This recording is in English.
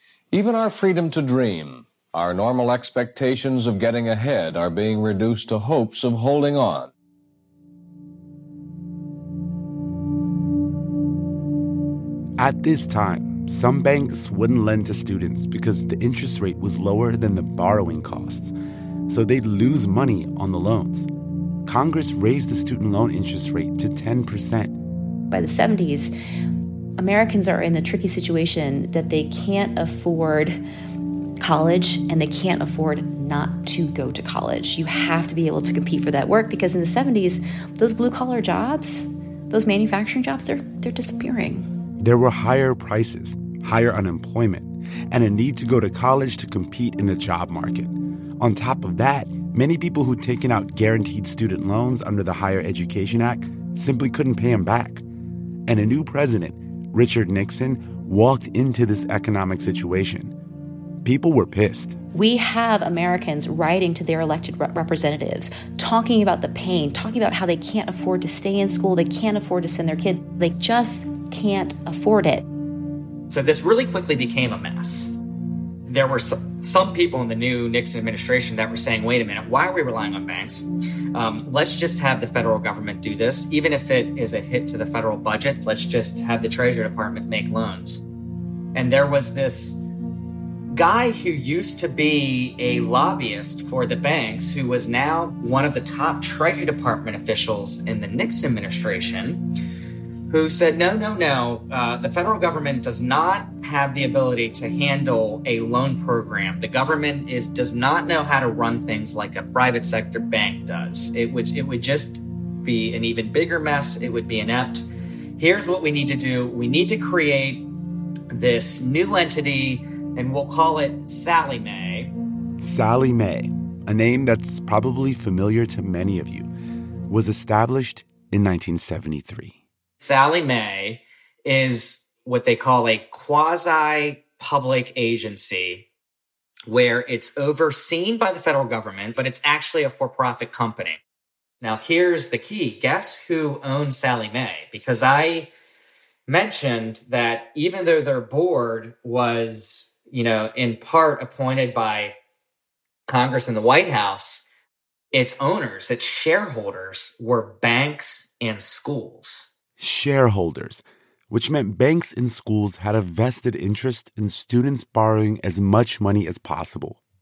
even our freedom to dream. Our normal expectations of getting ahead are being reduced to hopes of holding on. At this time, some banks wouldn't lend to students because the interest rate was lower than the borrowing costs, so they'd lose money on the loans. Congress raised the student loan interest rate to 10%. By the 70s, Americans are in the tricky situation that they can't afford college and they can't afford not to go to college. You have to be able to compete for that work because in the 70s, those blue collar jobs, those manufacturing jobs, they're, they're disappearing. There were higher prices, higher unemployment, and a need to go to college to compete in the job market. On top of that, many people who'd taken out guaranteed student loans under the Higher Education Act simply couldn't pay them back. And a new president, Richard Nixon, walked into this economic situation people were pissed. We have Americans writing to their elected representatives, talking about the pain, talking about how they can't afford to stay in school, they can't afford to send their kid, they just can't afford it. So this really quickly became a mess. there were some people in the new Nixon administration that were saying, wait a minute, why are we relying on banks? Um, let's just have the federal government do this. Even if it is a hit to the federal budget, let's just have the Treasury Department make loans. And there was this guy who used to be a lobbyist for the banks, who was now one of the top Treasury Department officials in the Nixon administration who said, no, no, no, uh, the federal government does not have the ability to handle a loan program. The government is does not know how to run things like a private sector bank does. It would it would just be an even bigger mess. It would be inept. Here's what we need to do. We need to create this new entity, and we'll call it Sallie Mae. Sallie Mae, a name that's probably familiar to many of you, was established in 1973. Sallie Mae is what they call a quasi public agency where it's overseen by the federal government, but it's actually a for profit company. Now, here's the key guess who owns Sallie Mae? Because I mentioned that even though their board was, you know, in part appointed by Congress and the White House, its owners, its shareholders were banks and schools shareholders, which meant banks and schools had a vested interest in students borrowing as much money as possible.